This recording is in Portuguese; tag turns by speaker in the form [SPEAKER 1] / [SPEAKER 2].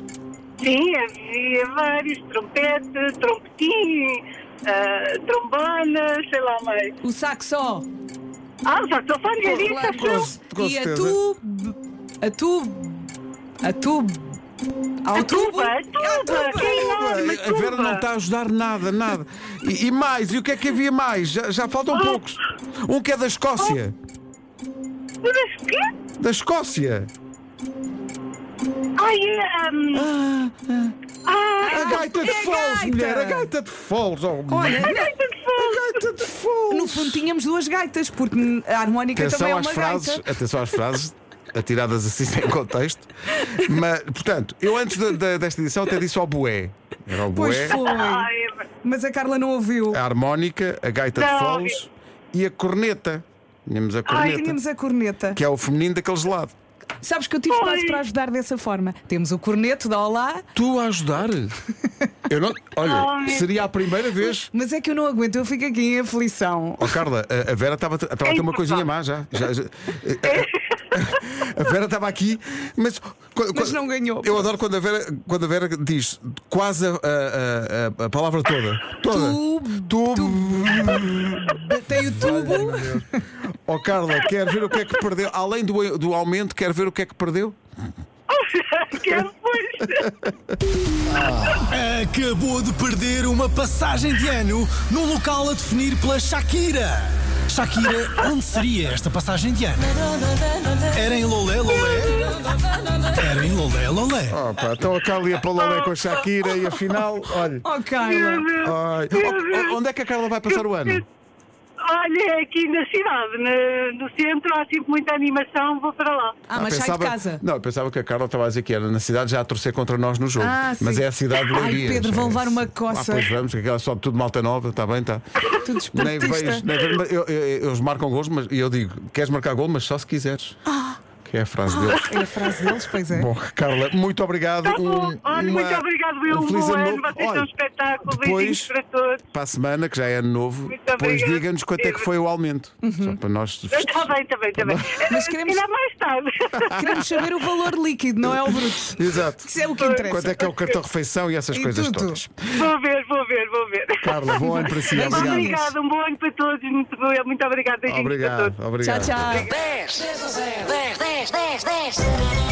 [SPEAKER 1] Sim, havia vários, trompete, trompetim, ah, trombone, sei lá mais.
[SPEAKER 2] O saco só.
[SPEAKER 1] Ah, o saxofone, já disse,
[SPEAKER 2] Claro.
[SPEAKER 1] afinal.
[SPEAKER 3] com
[SPEAKER 2] e a
[SPEAKER 3] certeza.
[SPEAKER 2] tu. A tu. A tu. Ao
[SPEAKER 1] A
[SPEAKER 2] tubo.
[SPEAKER 1] tuba, a
[SPEAKER 2] Ao
[SPEAKER 1] tuba,
[SPEAKER 2] tubo.
[SPEAKER 1] que enorme
[SPEAKER 3] a Vera não está a ajudar nada, nada. E, e mais, e o que é que havia mais? Já, já faltam
[SPEAKER 2] Oh.
[SPEAKER 3] poucos. Um que é da Escócia.
[SPEAKER 1] Mas o quê?
[SPEAKER 3] Da Escócia.
[SPEAKER 1] Ai, é... Um...
[SPEAKER 3] A
[SPEAKER 1] Ah,
[SPEAKER 3] gaita de
[SPEAKER 2] é a
[SPEAKER 3] foles,
[SPEAKER 2] gaita.
[SPEAKER 3] mulher. A gaita de foles. Oh,
[SPEAKER 2] Olha,
[SPEAKER 3] mulher.
[SPEAKER 2] não-
[SPEAKER 1] gaita de fogo.
[SPEAKER 3] a gaita de foles.
[SPEAKER 2] no fundo tínhamos duas gaitas, porque a harmónica também é
[SPEAKER 3] atenção
[SPEAKER 2] uma
[SPEAKER 3] às frases,
[SPEAKER 2] gaita.
[SPEAKER 3] atenção às frases. Atiradas assim sem contexto. Mas, portanto, eu antes da- da- desta edição até disse ao bué. Era o
[SPEAKER 2] Pois
[SPEAKER 3] bué,
[SPEAKER 2] foi.
[SPEAKER 1] Ai, é verdade.
[SPEAKER 2] Mas a Carla não ouviu.
[SPEAKER 3] a harmónica, a gaita de
[SPEAKER 1] Não,
[SPEAKER 3] foles e a corneta. Tínhamos a
[SPEAKER 2] Ai,
[SPEAKER 3] corneta.
[SPEAKER 2] tínhamos a corneta.
[SPEAKER 3] que é o feminino daquele gelado.
[SPEAKER 2] Sabes que eu tive
[SPEAKER 1] Oi.
[SPEAKER 2] quase para ajudar dessa forma. Temos o corneto, dá olá,
[SPEAKER 3] Tu a ajudar? Eu não. Olha,
[SPEAKER 1] Ai.
[SPEAKER 3] seria a primeira vez.
[SPEAKER 2] mas é que eu não aguento, eu fico aqui em aflição.
[SPEAKER 3] Oh, Carla, a a Vera estava estava a ter uma
[SPEAKER 1] Ei,
[SPEAKER 3] coisinha
[SPEAKER 1] papá.
[SPEAKER 3] má já. Já- já- a- A Vera estava aqui, mas. quando-
[SPEAKER 2] Mas não ganhou.
[SPEAKER 3] Eu adoro quando a Vera, quando a Vera diz quase a, a- a- a palavra toda. Toda.
[SPEAKER 2] Tu-
[SPEAKER 3] tu,
[SPEAKER 2] Tem o tubo.
[SPEAKER 3] Oh, Carla, quer ver o que é que perdeu? Além do, do aumento, quer ver o que é que perdeu?
[SPEAKER 1] Que é, pois.
[SPEAKER 4] Acabou de perder uma passagem de ano num local a definir pela Shakira. Shakira, onde seria esta passagem de ano? Era em Lolé Lolé? Era em Lolé Lolé.
[SPEAKER 3] Oh, pá, então a Carla ia para o Lolé com a Shakira e afinal, olha.
[SPEAKER 2] Oh, Carla.
[SPEAKER 3] Ai, o- o- onde é que a Carla vai passar o ano?
[SPEAKER 1] Olha, é aqui na cidade, na- no centro, há sempre muita animação, vou para lá.
[SPEAKER 2] Ah, mas sai de casa.
[SPEAKER 3] Não, eu pensava que a Carla estava a dizer que era na cidade já a torcer contra nós no jogo.
[SPEAKER 2] Ah, sim.
[SPEAKER 3] Mas é a cidade de
[SPEAKER 2] Ai,
[SPEAKER 3] Leiria.
[SPEAKER 2] Pedro, vão levar uma
[SPEAKER 3] Ah,
[SPEAKER 2] coça. Tá
[SPEAKER 3] pois vamos, que aquela sobe tudo malta nova, está bem, está.
[SPEAKER 2] Tudo
[SPEAKER 3] Nem vejo,
[SPEAKER 2] esportista.
[SPEAKER 3] nem vejo, mas eu- eu- eles marcam gols, mas e eu digo: queres marcar gol, mas só se quiseres.
[SPEAKER 2] Ah.
[SPEAKER 3] Que é a frase deles.
[SPEAKER 2] É a frase deles, pois é.
[SPEAKER 3] Bom, Carla, muito obrigado.
[SPEAKER 1] Tá bom.
[SPEAKER 3] Um-
[SPEAKER 1] Olha,
[SPEAKER 3] uma-
[SPEAKER 1] muito obrigado, eu.
[SPEAKER 3] um
[SPEAKER 1] Um
[SPEAKER 3] feliz
[SPEAKER 1] bom
[SPEAKER 3] ano
[SPEAKER 1] ano.
[SPEAKER 3] novo.
[SPEAKER 1] Vocês
[SPEAKER 3] Olha,
[SPEAKER 1] são um espetáculo.
[SPEAKER 3] Depois,
[SPEAKER 1] Beijinhos para todos.
[SPEAKER 3] para a semana, que já é ano novo,
[SPEAKER 1] Muito
[SPEAKER 3] depois
[SPEAKER 1] obrigada.
[SPEAKER 3] diga-nos quanto é que foi o aumento.
[SPEAKER 2] Uhum.
[SPEAKER 3] Só para nós.
[SPEAKER 1] Está bem, está bem, está bem.
[SPEAKER 2] Mas
[SPEAKER 1] Se
[SPEAKER 2] queremos-
[SPEAKER 1] calhar mais tarde.
[SPEAKER 2] Queremos saber o valor líquido, não é o bruto.
[SPEAKER 3] Exato.
[SPEAKER 2] Isso é o que interessa.
[SPEAKER 3] Quanto é que é o cartão-refeição e essas
[SPEAKER 2] E
[SPEAKER 3] coisas
[SPEAKER 2] tudo.
[SPEAKER 3] todas.
[SPEAKER 1] Vou ver, vou ver, vou ver.
[SPEAKER 3] Carla, bom ano para si.
[SPEAKER 2] Beijinhos.
[SPEAKER 3] Obrigado.
[SPEAKER 1] Obrigada, um bom ano para todos. Muito, muito obrigada. Beijinhos para todos.
[SPEAKER 3] Obrigado,
[SPEAKER 2] Tchau, tchau.
[SPEAKER 3] obrigado.
[SPEAKER 5] 10 a 0.